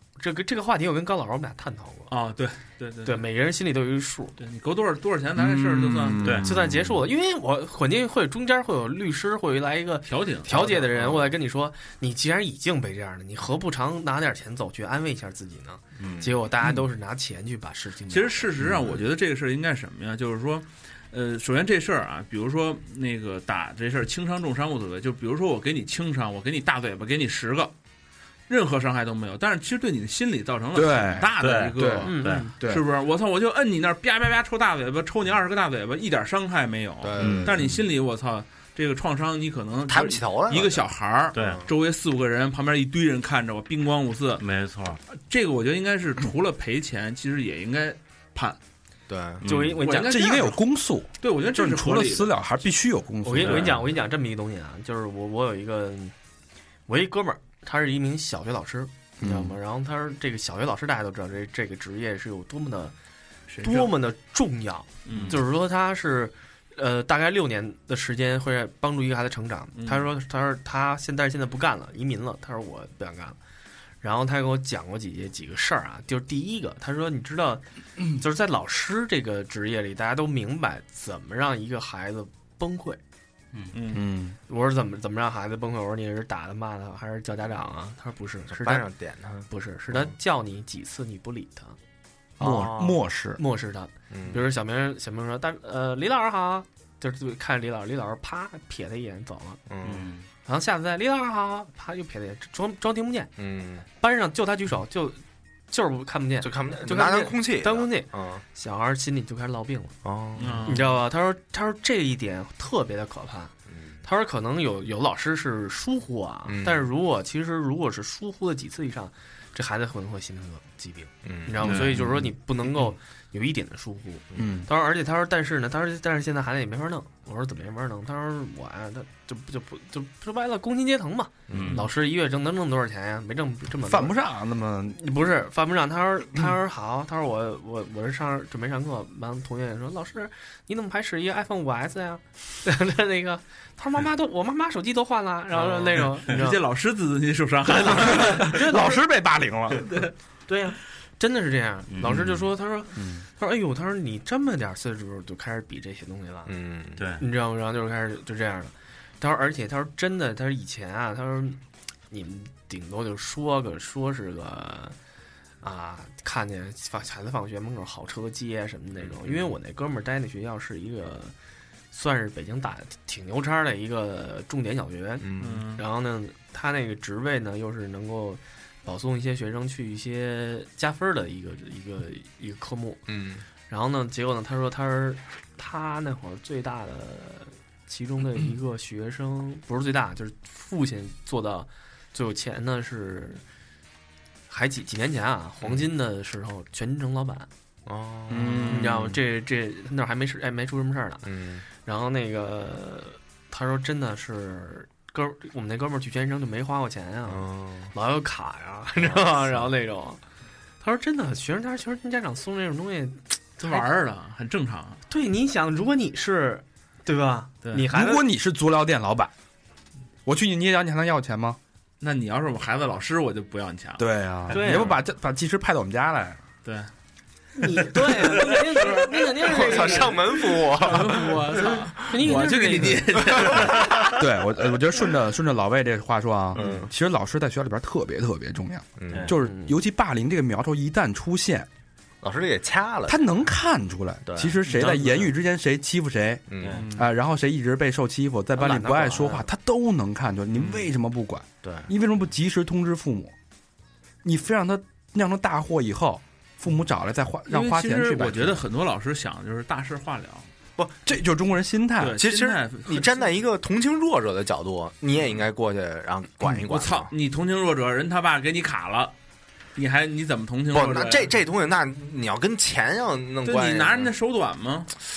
这个这个话题，我跟高老师我们俩探讨过，啊，对对对嗯对，每个人心里都有一个数，对，你够多少多少钱，咱这事儿就嗯算对就算结束了。因为我肯定会中间会有律师，会来一个调停啊调解的人，嗯我来跟你说，你既然已经被这样了，你何不常拿点钱走去安慰一下自己呢？嗯结果大家都是拿钱去把事情。其实事实上，我觉得这个事儿应该是什么呀？就是说，呃，首先这事儿啊，比如说那个打这事儿轻伤重伤无所谓，就比如说我给你轻伤，我给你大嘴巴，给你十个，任何伤害都没有，但是其实对你的心理造成了对很大的一对个，嗯，对嗯对是不是？我操，我就摁你那儿，啪啪啪抽大嘴巴，抽你二十个大嘴巴，一点伤害没有。对，但是你心里，我操，这个创伤你可能嗯抬不起头来了，一个小嗯孩儿，对，周围四五个人，旁边一堆人看着我，兵光五四。没错，这个我觉得应该是除了赔钱，其实也应该判。对，就我跟你嗯我跟你讲我应该这应该有公诉，对，我觉得就这是除合了理的私了，还必须有公诉。我跟你我跟你对讲，我跟你讲这么一个东西啊，就是我我有一个，我一哥们儿，他是一名小学老师，嗯你知道吗？然后他是这个小学老师，大家都知道这这个职业是有多么的多么的重要，嗯就是说他是。呃，大概六年的时间会帮助一个孩子成长。嗯他说，他说他现但是现在不干了，移民了。他说我不想干了。然后他给我讲过几几个事儿啊，就是第一个，他说你知道，就是在老师这个职业里，大家都明白怎么让一个孩子崩溃。嗯，我说怎么怎么让孩子崩溃？我说你是打他骂他，还是叫家长啊？他说不是，是班他上嗯点他，不是，是他叫你几次你不理他，漠哦漠视，漠视他。嗯比如说小明，小明说大呃李老师好，就是就看着李老师，李老师啪瞥他一眼走了，嗯然后下次再李老师好，啪又瞥他一眼，装装听不见。嗯，班上就他举手，就就是不看不见就，看不见，就看拿不当见空气，当空气，嗯小孩心里就开始落病了，哦，嗯你知道吧？他说他说这一点特别的可怕。嗯他说可能有有老师是疏忽啊，嗯但是如果其实如果是疏忽了几次以上，这孩子可能会形成疾病，你嗯知道吗？嗯所以就是说你不能够有一点的疏忽。嗯他说，而且他说，但是呢，他说，但是现在孩子也没法弄。我说怎么没法弄？他说我呀，他就就不就说白了，工薪阶层嘛，嗯，老师一月挣能挣多少钱呀？没挣这么多犯不上啊那么不是犯不上，他说他说好，他说我我我是上准备上课，完同学也说老师你怎么还使一个 iPhone 五 S 呀？那那个他说妈妈都我妈妈手机都换了，然后那种你知直道接老师自尊心受伤害了。老师被霸凌了，对呀、真的是这样。嗯老师就说他说嗯他说哎呦他说你这么点岁数就开始比这些东西了，嗯，对，你知道吗？然后就是开始就这样了。他说而且他说真的他说以前啊他说你们顶多就说个说是个啊，看见放孩子放学门口好车接什么那种。因为我那哥们儿待那学校是一个算是北京打挺牛叉的一个重点小学，嗯然后呢，他那个职位呢又是能够保送一些学生去一些加分儿的一个一个一个科目。嗯然后呢，结果呢，他说他是他那会儿最大的其中的一个学生，不是最大，就是父亲做到最有钱呢是，还几几年前啊，黄金的时候，全城老板，哦，你知道吗？这这那会儿还没事，哎，没出什么事儿呢。嗯然后那个他说真的是哥们儿，我们那哥们儿去全生就没花过钱啊，哦， 老有卡呀，你知道吗？然后那种，他说真的，学生家学生家长送这种东西。他玩儿的很正常，对，你想，如果你是，对吧？对你孩如子果你是足疗店老板，我去你捏脚，你还能要钱吗？那你要是我孩子老师，我就不要你钱了。对呀对啊你不把这把技师派到我们家来？ 对，你对啊，你肯定是，你肯定是这我个操，上门服务，我操，你我肯定就是给你这个捏。对我，呃我觉得顺着顺着老魏这话说啊，嗯其实老师在学校里边特别特别重要，嗯，就是嗯尤其霸凌这个苗头一旦出现，老师给掐了，他能看出来，对其实谁在言语之间谁欺负谁嗯啊、然后谁一直被受欺负，在班里不爱说话，懒他都能看出来。您为什么不管？对，你为什么不及时通知父母？你非让他酿成大祸以后，父母找来再花让花因钱为去其实买我觉得很多老师想的就是大事化了。不，这就是中国人心态。对，其实心态你站在一个同情弱者的角度，你也应该过去，然后管一我管。啊操，！你同情弱者，人他爸给你卡了，你还你怎么同情弱不，者那呀？这这东西，那你要跟钱要弄关对系，你拿人家手短吗？